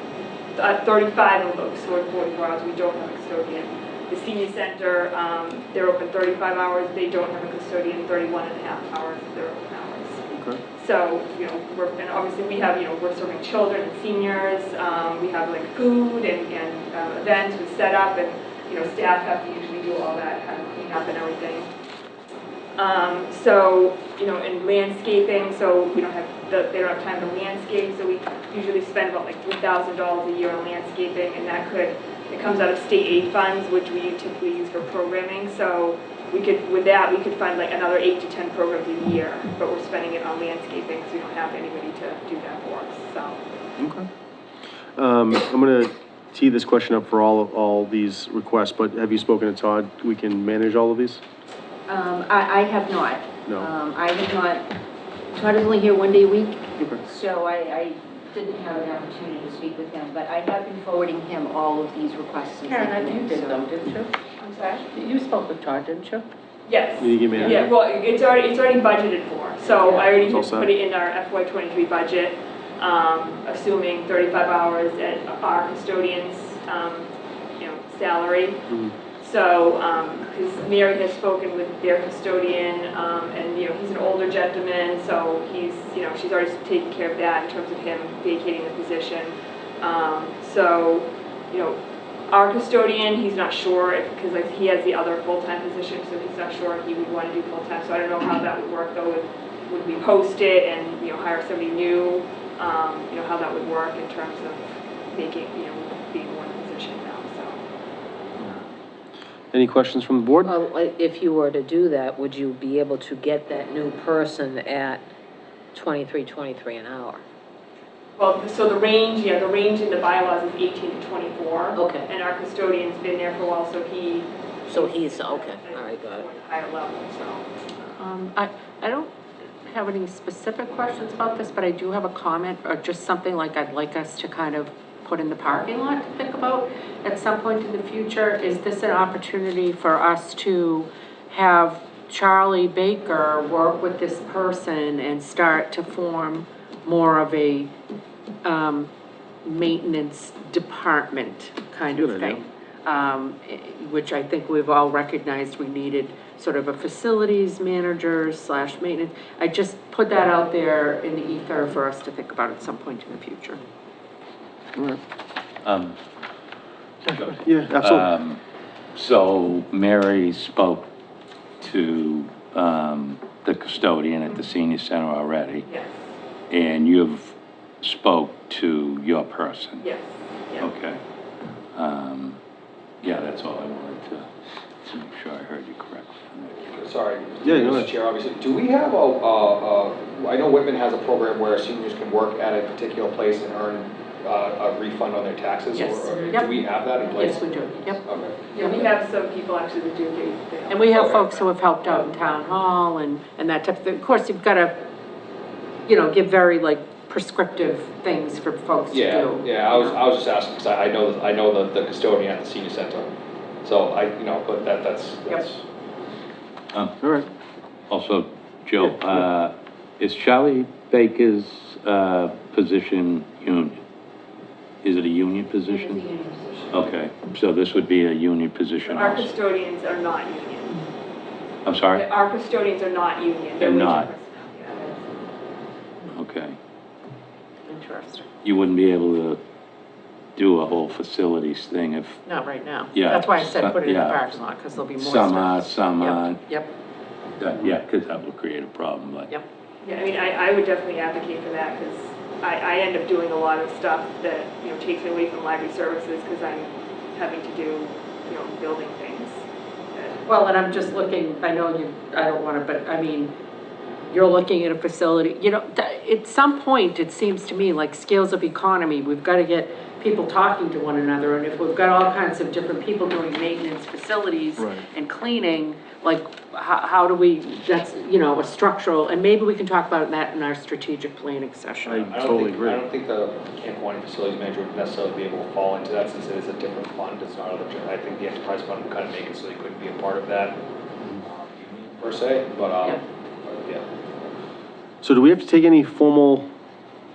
uh, 35 of them so in 44 hours, we don't have a custodian. The senior center, um, they're open 35 hours, they don't have a custodian, 31 and a half hours, they're open hours. Okay. So, you know, we're, and obviously we have, you know, we're serving children and seniors, um, we have like food and, and uh, events, we set up and, you know, staff have to usually do all that, kind of clean up and everything. Um, so, you know, in landscaping, so we don't have, the- they don't have time to landscape, so we usually spend about like three thousand dollars a year on landscaping, and that could, it comes out of state aid funds, which we typically use for programming, so we could, with that, we could find like another eight to ten programs a year, but we're spending it on landscaping, because we don't have anybody to do that for us, so. Okay. Um, I'm gonna tee this question up for all, all these requests, but have you spoken to Todd? We can manage all of these? Um, I, I have not. No. Um, I have not, Todd is only here one day a week, Okay. so I, I didn't have an opportunity to speak with him, but I have been forwarding him all of these requests. and Karen, I- you documents, did so- them, didn't you? I'm sorry? You spoke with Todd, didn't you? Yes. You can manage. Yeah, well, it's already, it's already budgeted for, so I already It's all just put set. it in our FY twenty-three budget, um, assuming thirty-five hours at our custodian's, um, you know, salary. Mhm. So, um 'cause because Mary has spoken with their custodian, um, and, you know, he's an older gentleman, so he's, you know, she's already taken care of that in terms of him vacating the position. Um, so, you know, our custodian, he's not sure if, because like he has the other full-time position, so he's not sure if he would want to do full-time. So I don't know how that would work though, would, would we post it and, you know, hire somebody new? Um, you know, how that would work in terms of making, you know, being one position now, so. Any questions from the board? Well, i- if you were to do that, would you be able to get that new person at twenty-three, twenty-three an hour? Well, so the range, yeah, the range in the bylaws is eighteen to twenty-four. Okay. And our custodian's been there for a while, so he. So he's, okay, all right, got it. Higher level, so. Um, I, I don't have any specific questions about this, but I do have a comment or just something like I'd like us to kind of put in the parking lot to think about at some point in the future. Is this an opportunity for us to have Charlie Baker work with this person and start to form more of a, um, maintenance department kind Good of idea. thing? um, eh, which I think we've all recognized we needed sort of a facilities manager slash maintenance. I just put that out there in the ether for us to think about at some point in the future. Um, Yeah, absolutely. um, So Mary spoke to um, the custodian at the senior center already, Yes, and you've spoke to your person? yes, yeah. Okay. Um, Yeah, that's all I wanted to, to make sure I heard you correctly. Sorry. Yeah, go ahead. Mr. Chair, obviously, do we have a, a- a- I know Whitman has a program where seniors can work at a particular place and earn uh, a refund on their taxes? or- Yes. or Yep. Do we have that in place? Yes, we do, yep. Okay. Yeah, we have some people actually that do, they, they. And we have folks who have helped out in town hall and, and that type of thing. Of course, you've gotta, you know, give very like prescriptive things for folks to do. Yeah, yeah, I was, I was just asking, because I I know, I know the- the custodian at the senior center, so I, you know, but that, that's, that's. All right. Um, Also, Joe, uh, is Charlie Baker's uh, position union? Is it a union It's a position? union position. Okay, so this would be a union position Our also? custodians are not union. I'm sorry? Our custodians are not union. They're not. wage personnel, yeah. Okay. Interesting. You wouldn't be able to do a whole facilities thing if Not right now. Yeah, That's why I said put it in the yeah. parking lot, because there'll be more. some stuff. uh, are, some Yep, aren't. Yep, That- Yeah, because that would create a problem, but. yep. Yeah, I mean, I, I would definitely advocate for that, because I, I end up doing a lot of stuff that, you know, takes me away from library services, because I'm having to do, you know, building things. that- Well, and I'm just looking, I know you, I don't wanna, but I mean, you're looking at a facility, you know, th- at some point, it seems to me, like scales of economy, we've gotta get people talking to one another, and if we've got all kinds of different people doing maintenance facilities Right. and cleaning, like, how, how do we, that's, you know, a structural, and maybe we can talk about that in our strategic planning session. I I don't totally think- agree. I don't think the Camp Quaney Facilities Manager would necessarily be able to fall into that since it is a different fund, it's not, a- I think the enterprise fund would kind of make it so they couldn't be a part of that Mm-hmm. per se, but, Yeah. um, yeah. So do we have to take any formal